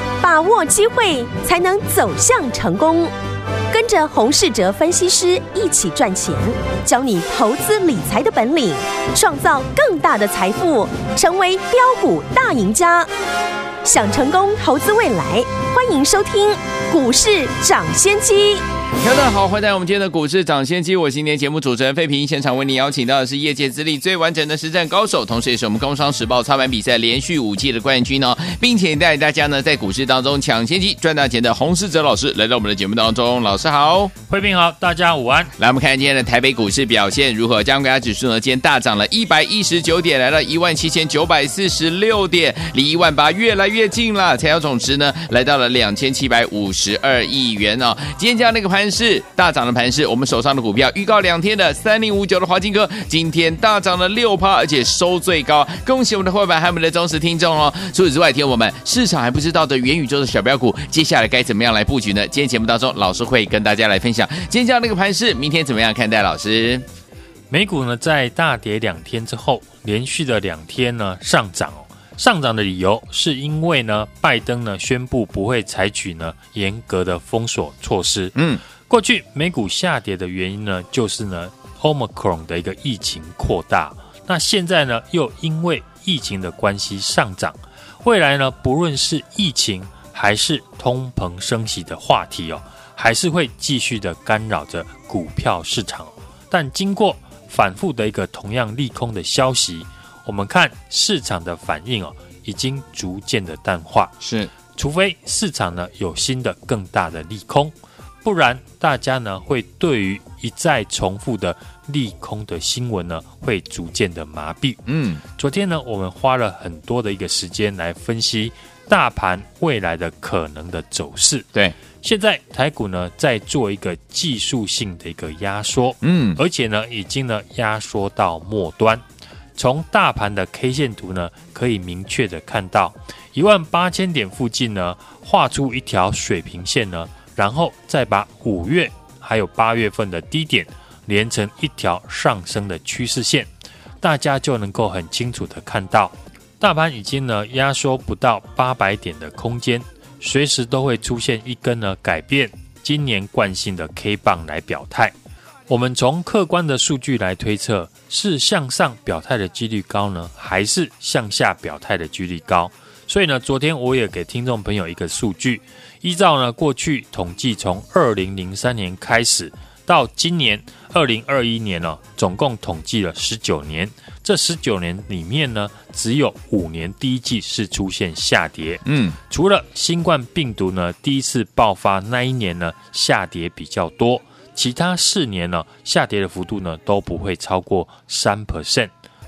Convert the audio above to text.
把握机会，才能走向成功。跟着洪世哲分析师一起赚钱，教你投资理财的本领，创造更大的财富，成为标股大赢家。想成功投资未来，欢迎收听股市涨先机。大家好，欢迎来到我们今天的股市涨先机。我是今天节目主持人费平，现场为您邀请到的是业界资历最完整的实战高手，同时也是我们工商时报操盘比赛连续五季的冠军哦，并且带领大家呢在股市当中抢先机赚大钱的洪世哲老师来到我们的节目当中。老师好，费平好，大家午安。来，我们看今天的台北股市表现如何？加权指数呢，今天大涨了一百一十九点，来到一万七千九百四十六点，离一万八越来越近了。成交总值呢，来到了两千七百五十二亿元哦。今天这样的一个盘势大涨。的盘势，我们手上的股票预告两天的三零五九的华金科，今天大涨了六趴，而且收最高，恭喜我们的会员还有我们的忠实听众哦。除此之外，听我们市场还不知道的元宇宙的小标股，接下来该怎么样来布局呢？今天节目当中，老师会跟大家来分享。今天这样的一个盘势，明天怎么样看待？老师，美股呢在大跌两天之后，连续的两天呢上涨。上涨的理由是因为呢，拜登呢宣布不会采取呢严格的封锁措施。嗯。过去美股下跌的原因呢，就是呢，Omicron 的一个疫情扩大。那现在呢，又因为疫情的关系上涨。未来呢，不论是疫情还是通膨升息的话题哦，还是会继续的干扰着股票市场。但经过反复的一个同样利空的消息，我们看市场的反应哦，已经逐渐的淡化。是，除非市场呢有新的更大的利空。不然，大家呢会对于一再重复的利空的新闻呢，会逐渐的麻痹。嗯，昨天呢，我们花了很多的一个时间来分析大盘未来的可能的走势。对，现在台股呢在做一个技术性的一个压缩。嗯，而且呢，已经呢压缩到末端。从大盘的 K 线图呢，可以明确的看到一万八千点附近呢，画出一条水平线呢。然后再把五月还有八月份的低点连成一条上升的趋势线，大家就能够很清楚的看到，大盘已经呢压缩不到八百点的空间，随时都会出现一根呢改变今年惯性的 K 棒来表态。我们从客观的数据来推测，是向上表态的几率高呢，还是向下表态的几率高？所以呢，昨天我也给听众朋友一个数据，依照呢过去统计，从二零零三年开始到今年二零二一年呢，总共统计了十九年。这十九年里面呢，只有五年第一季是出现下跌。嗯，除了新冠病毒呢第一次爆发那一年呢下跌比较多，其他四年呢下跌的幅度呢都不会超过三 percent。